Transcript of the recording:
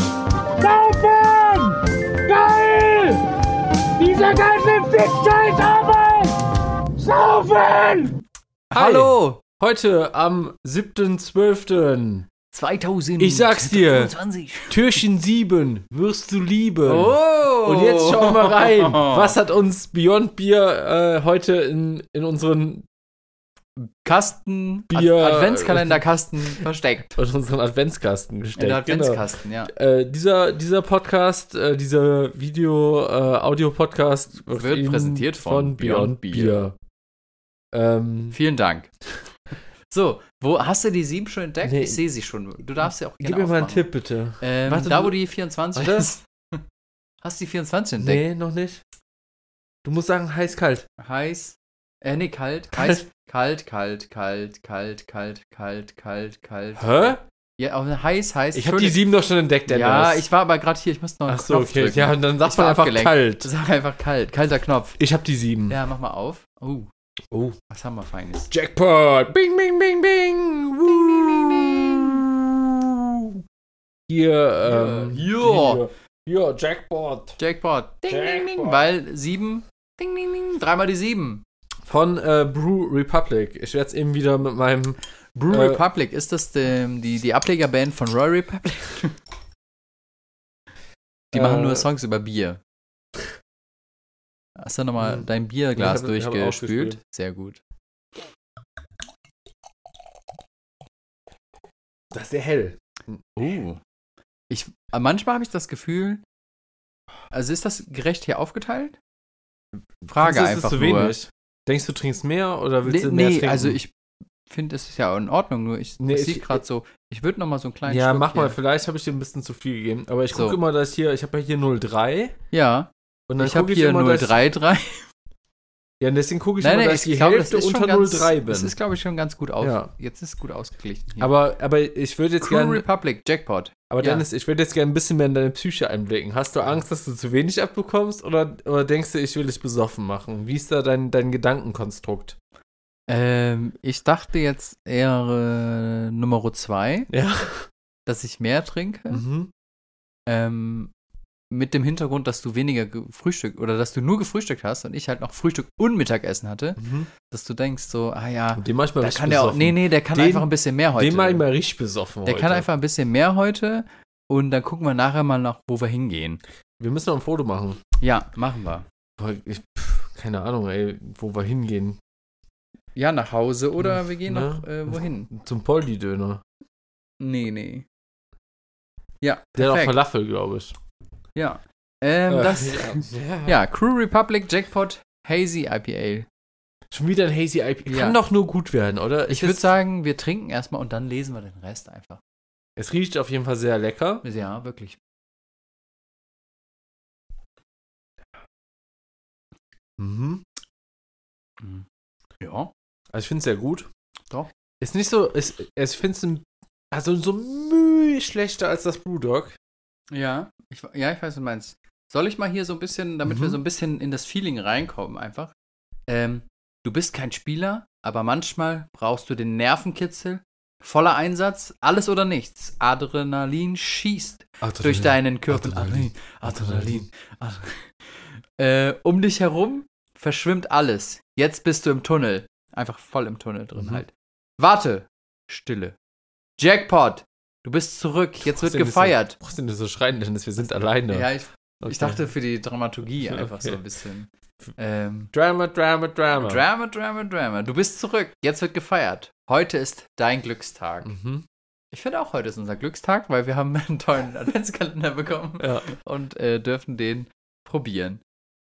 Saufen! Geil! Diese ganze Fick-Scheiß-Arbeit! Saufen! Hallo! Heute am 7.12. 2000. Ich sag's dir. 20. Türchen 7 wirst du lieben. Oh! Und jetzt schauen wir rein. Was hat uns Beyond Beer äh, heute in, in unseren, Kasten, Bier- Ad Adventskalenderkasten versteckt. in unseren Adventskasten In gestellt? der Adventskasten, ja. Genau. Äh, dieser, dieser Podcast, äh, dieser Video, äh, Audio-Podcast Wird Ihnen präsentiert von Beyond Beer. Beer. Ähm, Vielen Dank. So, wo hast du die 7 schon entdeckt? Nee. Ich sehe sie schon. Du darfst sie auch gerne gib mir mal einen aufmachen. Tipp, bitte. Ähm, Warte, da, du- wo die 24 Warte. ist. Hast du die 24 entdeckt? Nee, noch nicht. Du musst sagen, heiß-kalt. Heiß. Äh, nee, kalt. Heiß. Kalt, kalt, kalt, kalt, kalt, kalt, kalt, kalt. Hä? Ja, auf heiß, heiß. Ich habe die 7 doch schon entdeckt, Ja, Dennis. ich war aber gerade hier. Ich muss noch einen Ach so, Knopf okay. drücken. Ja, und dann sagt Ich war man einfach abgelenkt. kalt. Sag einfach kalt. Kalter Knopf. Ich habe die 7. Ja, mach mal auf. Oh, Oh. was haben wir Feines? Jackpot! Bing, bing, bing, bing! Woo. Hier, ähm. Ja. Hier, hier, Jackpot! Jackpot. Ding, ding, ding. Jackpot. Weil sieben. Ding, ding, ding. Dreimal die sieben. Von äh, Brew Republic. Ich werde es eben wieder mit meinem. Brew Äh. Republic, ist das die, die, die Ablegerband von Roy Republic? Die machen Äh. nur Songs über Bier. Hast du nochmal Hm. dein Bierglas Ich hab- ich hab durchgespült? ausgespült. Sehr gut. Das ist sehr hell. Oh. Ich, äh, manchmal habe ich das Gefühl, also ist das gerecht hier aufgeteilt? Frage Findest du, es ist einfach zu nur. wenig. Denkst du, trinkst mehr oder willst du nee, mehr nee, trinken? also ich finde, es ist ja in Ordnung, nur ich Nee, nee, ich- sehe gerade so, ich würde noch mal so einen kleinen Ja, Schluck mach mal. hier. Vielleicht habe ich dir ein bisschen zu viel gegeben. Aber ich So. gucke immer, dass hier. Ich habe ja hier 03. Ja, Und dann ich habe guck hier immer, dass- 033. Ja, und deswegen gucke ich Nein, immer, nein, dass ich ich die glaube, das Hälfte ist schon unter ganz, 03 bin. das ist glaube ich schon ganz gut auf. Ja. Jetzt ist gut ausgeglichen hier. aber, aber ich würde jetzt Crew gerne. Republic Jackpot. Aber ja. Dennis, ich würde jetzt gerne ein bisschen mehr in deine Psyche einblicken. Hast du Angst, dass du zu wenig abbekommst oder, oder denkst du, ich will dich besoffen machen? Wie ist da dein, dein Gedankenkonstrukt? Ähm, ich dachte jetzt eher äh, Nummer 2, Ja. dass ich mehr trinke. Mhm. Ähm, mit dem Hintergrund, dass du weniger gefrühstückt oder dass du nur gefrühstückt hast und ich halt noch Frühstück und Mittagessen hatte, Mhm. dass du denkst so, ah ja, Und den manchmal Da kann der auch, nee, nee, der kann Den- einfach ein bisschen mehr heute. Den mach ich mal richtig besoffen der heute. kann einfach ein bisschen mehr heute und dann gucken wir nachher mal nach, wo wir hingehen. Wir müssen noch ein Foto machen. Ja, machen wir. Boah, ich, pff, keine Ahnung, ey, wo wir hingehen. Ja, nach Hause oder wir gehen Ne? noch äh, wohin? Zum Poldi-Döner. Nee, nee. Ja, Der hat auch perfekt. Falafel, glaube ich. ja. Ähm, Äh, das, ja. ja, Crew Republic Jackpot Hazy IPA. Schon wieder ein Hazy IP. Ja. Kann doch nur gut werden, oder? Ich Es- würde sagen, wir trinken erstmal und dann lesen wir den Rest einfach. Es riecht auf jeden Fall sehr lecker. Ja, wirklich. Mhm. Ja. Also ich finde es sehr gut. Doch. Ist nicht so, ist, ich finde es ein, also so müh schlechter als das Brewdog. Ja. Ich, ja, ich weiß, was du meinst. Soll ich mal hier so ein bisschen, damit Mhm. wir so ein bisschen in das Feeling reinkommen, einfach? Ähm, du bist kein Spieler, aber manchmal brauchst du den Nervenkitzel, voller Einsatz, alles oder nichts. Adrenalin schießt durch deinen Körper. Adrenalin, Adrenalin. Adrenalin. Äh, um dich herum verschwimmt alles. Jetzt bist du im Tunnel. Einfach voll im Tunnel drin Mhm. halt. Warte. Stille. Jackpot. Du bist zurück. Jetzt wird Trotzdem ist gefeiert. Du brauchst denn nicht so schreien, Dennis, wir sind alleine. Ja, ich, Okay. ich dachte für die Dramaturgie einfach so Okay. ein bisschen. Ähm, Drama, Drama, Drama. Drama, Drama, Drama. Du bist zurück. Jetzt wird gefeiert. Heute ist dein Glückstag. Mhm. Ich finde auch, heute ist unser Glückstag, weil wir haben einen tollen Adventskalender bekommen Ja. und äh, dürfen den probieren.